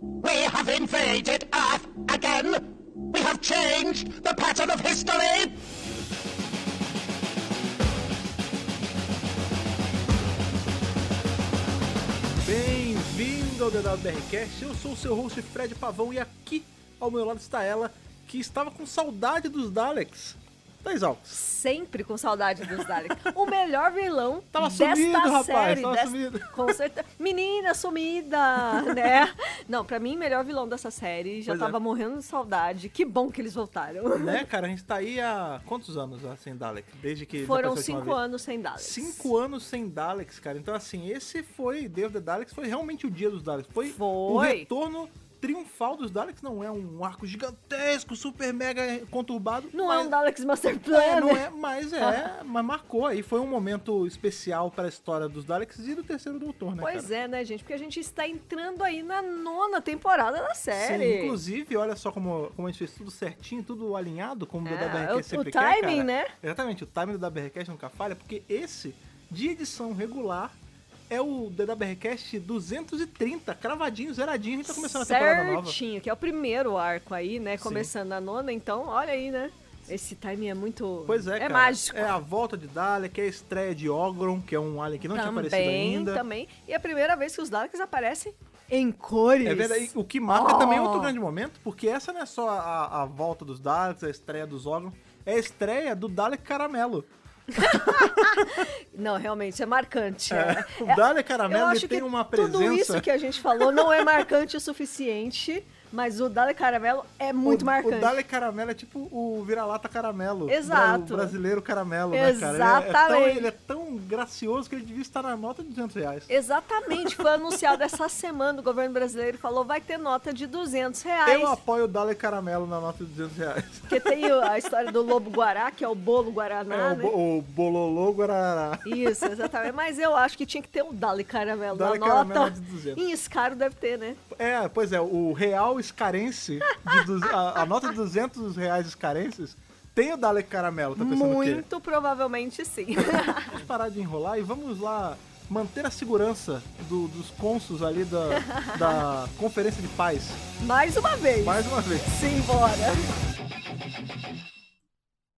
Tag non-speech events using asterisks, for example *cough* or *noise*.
We have invaded Earth again. We have changed the pattern of history. Bem-vindo ao DWBRCast, eu sou o seu host Fred Pavão e aqui ao meu lado está ela que estava com saudade dos Daleks. Thais Alves. Sempre com saudade dos Daleks. O melhor vilão *laughs* Tava desta sumido, rapaz, série. tava desta- sumido. *laughs* Com certeza. Menina sumida, né? Não, pra mim, melhor vilão dessa série. Já Pois é. tava morrendo de saudade. Que bom que eles voltaram. Né, cara, a gente tá aí há quantos anos já sem Dalek? Desde que Foram desapareceu a última cinco vez? anos sem Daleks. Cinco anos sem Daleks, cara. Então, assim, esse foi, Deus the Daleks, foi realmente o dia dos Daleks. Foi, Foi. o retorno triunfal dos Daleks. Não é um arco gigantesco, super mega conturbado. Não mas... é um Daleks Master É, Plan, não é, mas é, Ah. mas marcou aí. Foi um momento especial pra história dos Daleks e do Terceiro Doutor, né, Pois cara? é, né, gente? Porque a gente está entrando aí na nona temporada da série. Sim, inclusive, olha só como, como a gente fez tudo certinho, tudo alinhado, como o É, da o- WRQ o sempre quer, timing, cara. né? Exatamente, o timing do WRCast nunca falha, porque esse, de edição regular, é o DWRcast 230, cravadinho, zeradinho, a gente tá começando a temporada nova. Certinho, que é o primeiro arco aí, né? Começando a nona, então olha aí, né? Esse time é muito. Pois é, é cara. mágico. É a volta de Dalek, é a estreia de Ogron, que é um alien que não tinha também, aparecido ainda. também. E é a primeira vez que os Daleks aparecem em cores. É verdade. O que marca Oh. também é outro grande momento, porque essa não é só a, a volta dos Daleks, a estreia dos órgãos, é a estreia do Dalek Caramelo. Não, realmente, é marcante. né? O É- Dalek Eu Caramelo ele acho tem que uma tudo presença. isso que a gente falou não é marcante o suficiente, mas o Dalek Caramelo é muito o, marcante. O Dalek Caramelo é tipo o vira-lata caramelo. né? Exato. O brasileiro caramelo, né, cara? Ele é- É, tão, Exatamente. ele é tão gracioso que ele devia estar na nota de 200 reais. Exatamente, foi anunciado essa semana, o governo brasileiro falou vai ter nota de 200 reais. Eu apoio o Dalek Caramelo na nota de 200 reais. Porque tem o- a história do lobo guará, que é o bolo guaraná, é, o, né? bo- o Bololô Guarará. Isso, exatamente. Mas eu acho que tinha que ter um Dali Caramelo Dali na Caramelo nota. de 200. Em Escaro deve ter, né? É, pois é, o real escarense, de duze- a, a nota de 200 reais escarenses, tem o Dalek Caramelo, tá pensando o quê? Muito provavelmente sim. *laughs* Vamos parar de enrolar e vamos lá manter a segurança do- dos cônsuls ali da, da Conferência de Paz, Mais uma vez. mais uma vez. Simbora.